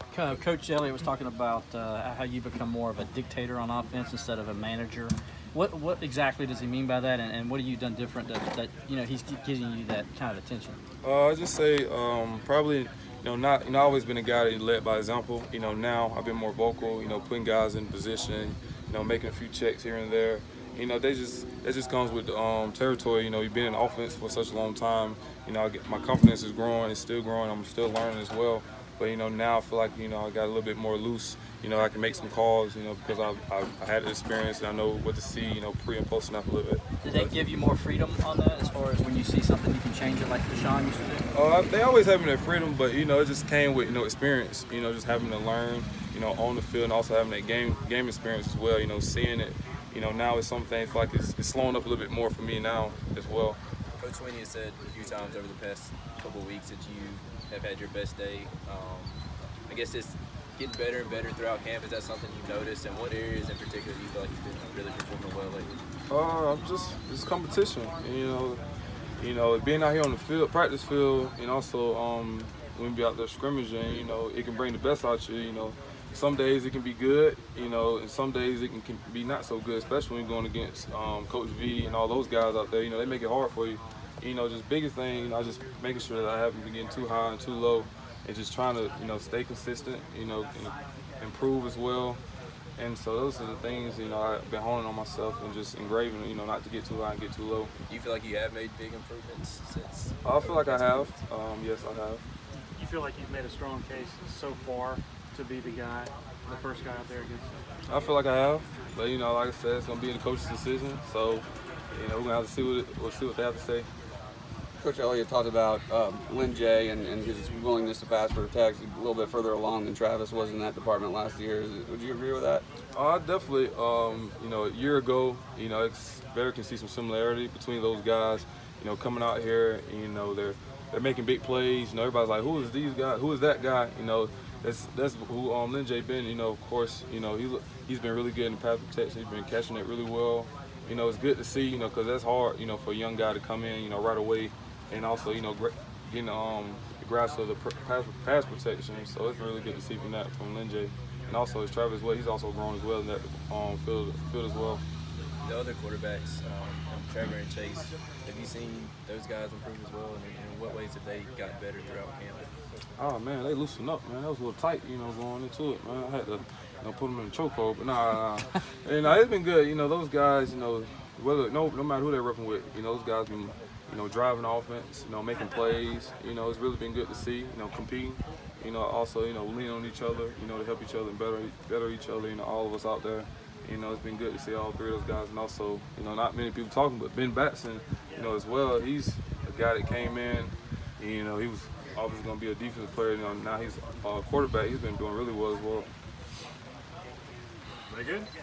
Coach Elliott was talking about uh, how you become more of a dictator on offense instead of a manager. What what exactly does he mean by that, and, and what have you done different that, that you know he's giving you that kind of attention? Uh, I just say um, probably you know not you know I've always been a guy that led by example. You know now I've been more vocal. You know putting guys in position. You know making a few checks here and there. You know they just that just comes with um, territory. You know you've been in offense for such a long time. You know I get, my confidence is growing. It's still growing. I'm still learning as well. But you know now I feel like you know I got a little bit more loose. You know I can make some calls. You know because I've, I've I had the experience and I know what to see. You know pre and post snap a little bit. Did they give you more freedom on that as far as when you see something you can change it like Deshaun used to do? Uh, they always having that freedom, but you know it just came with you know experience. You know just having to learn. You know on the field and also having that game game experience as well. You know seeing it. You know now it's some things like it's, it's slowing up a little bit more for me now as well. Coach Swinney has said a few times over the past couple of weeks that you have had your best day. Um, I guess it's getting better and better throughout camp. Is that something you've noticed? And what areas in particular do you feel like you've been really performing well lately? Uh, I'm just it's competition. You know, you know, being out here on the field, practice field, and also um, when we be out there scrimmaging, you know, it can bring the best out you. You know, some days it can be good, you know, and some days it can, can be not so good, especially when you're going against um, Coach V and all those guys out there. You know, they make it hard for you. You know, just biggest thing, you know, just making sure that I haven't been getting too high and too low, and just trying to, you know, stay consistent. You know, and improve as well. And so those are the things, you know, I've been honing on myself and just engraving, you know, not to get too high and get too low. You feel like you have made big improvements since? I feel like I have. Um, yes, I have. You feel like you've made a strong case so far to be the guy, the first guy out there against them? I feel like I have, but you know, like I said, it's gonna be the coach's decision. So, you know, we're gonna have to see what we'll see what they have to say. Coach Elliott talked about um, Lyn-J and, and his willingness to pass for attacks a little bit further along than Travis was in that department last year. It, would you agree with that? Uh, I definitely, um, you know, a year ago, you know, it's very can see some similarity between those guys. You know, coming out here, you know, they're they're making big plays. You know, everybody's like, who is these guys? Who is that guy? You know, that's that's who um, Lyn-J been. You know, of course, you know, he he's been really good in the pass protection. He's been catching it really well. You know, it's good to see. You know, because that's hard. You know, for a young guy to come in. You know, right away and also you know getting um, the grasp of the pass, pass protection. So it's really good to see from that from Lyn-J. And also as Travis well, he's also grown as well in that um, field field as well. The other quarterbacks, um, Trevor and Chase, have you seen those guys improve as well? And in what ways have they gotten better throughout camp? Oh man, they loosened up, man. That was a little tight, you know, going into it, man. I had to, you know, put them in a chokehold, but nah, nah. and uh, it's been good. You know, those guys, you know, whether no no matter who they're repping with, you know, those guys been you know, driving offense, you know, making plays. You know, it's really been good to see, you know, competing. You know, also, you know, lean on each other, you know, to help each other and better, better each other, you know, all of us out there. You know, it's been good to see all three of those guys. And also, you know, not many people talking, but Ben Batson, you know, as well, he's a guy that came in, and, you know, he was obviously going to be a defensive player. You know, now he's a quarterback. He's been doing really well as well. Very good.